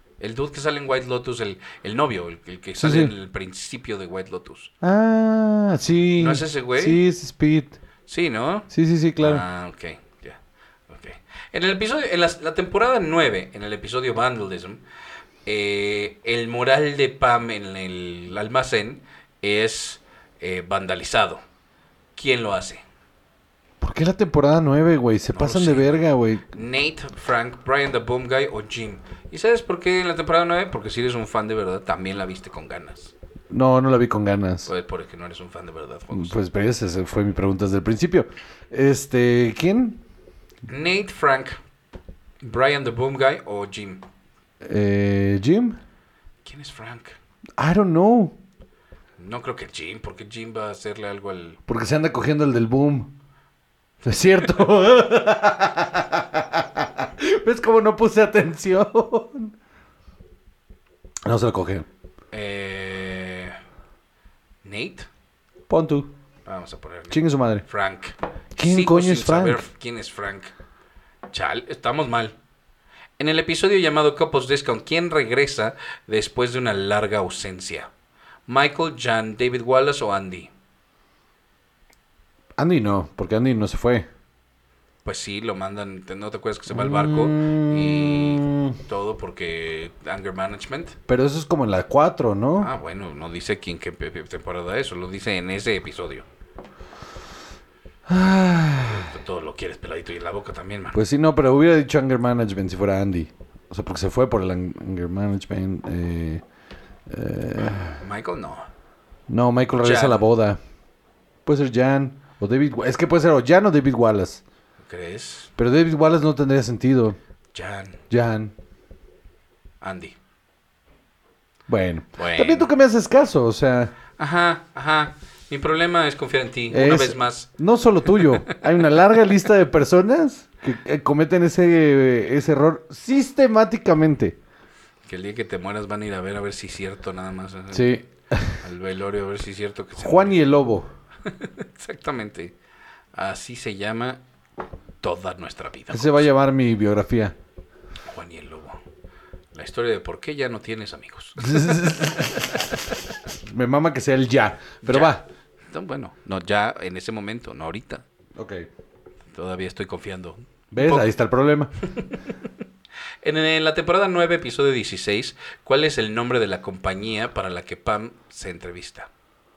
El dude que sale en White Lotus, el, el novio, el, el que Sí, sale sí. en el principio de White Lotus. Ah, sí. ¿No es ese güey? Sí, es Speed. Sí, ¿no? Sí, sí, sí, claro. Ah, ok, ya. ok. En el episodio, en las- la, temporada 9, en el episodio Vandalism, eh, el moral de Pam en el almacén es eh, vandalizado. ¿Quién lo hace? ¿Por qué la temporada 9, güey? Se No lo pasan sé, de verga, güey. Nate, Frank, Brian the Boom Guy o Jim. ¿Y sabes por qué en la temporada 9? Porque si eres un fan de verdad, también la viste con ganas. No, no la vi con ganas. Pues porque no eres un fan de verdad, Fox. Pues, pero esa se- fue mi pregunta desde el principio. Este, ¿quién? Nate, Frank, Brian the Boom Guy o Jim. Eh, Jim? ¿Quién es Frank? I don't know. No creo que Jim, porque Jim va a hacerle algo al... Porque se anda cogiendo el del boom. Es cierto. ¿Ves cómo no puse atención? No se lo coge. Eh, Nate. Pon tú. Vamos a poner Nate. Chingue su madre. Frank. ¿Quién Sigo coño sin es Frank? saber ¿Quién es Frank? Chal, estamos mal. En el episodio llamado Couples Discount, ¿quién regresa después de una larga ausencia? Michael, Jan, David Wallace o Andy. Andy no, porque Andy no se fue. Pues sí, lo mandan, te- ¿no te acuerdas que se va al barco? Y Mm. todo porque Anger Management. Pero eso es como en la 4, ¿no? Ah, bueno, no dice quién qué pe- pe- temporada es, lo dice en ese episodio. Tú Todo lo quieres peladito y en la boca también, man. Pues sí, no, pero hubiera dicho anger management si fuera Andy. O sea, porque se fue por el ang- anger management. eh, eh, Michael, no. no, Michael regresa Jan. a la boda. Puede ser Jan o David. Wa- Es que puede ser o Jan o David Wallace. ¿Crees? Pero David Wallace no tendría sentido. Jan, Jan. Andy. Bueno. Bueno. También tú que me haces caso, o sea. Ajá, ajá. Mi problema es confiar en ti. Una es vez más. No solo tuyo. Hay una larga lista de personas que eh, cometen ese, ese error sistemáticamente. Que el día que te mueras van a ir a ver a ver si es cierto nada más. ¿eh? Sí. Al velorio a ver si es cierto que se Juan y el lobo. Exactamente. Así se llama toda nuestra vida. Ese va a llevar mi biografía. Juan y el Lobo. La historia de por qué ya no tienes amigos. Me mama que sea el ya. Pero Ya. va. No, bueno, no ya en ese momento, no ahorita. Ok. Todavía estoy confiando. ¿Ves? Poco. Ahí está el problema. En, en la temporada 9, episodio 16, ¿cuál es el nombre de la compañía para la que Pam se entrevista?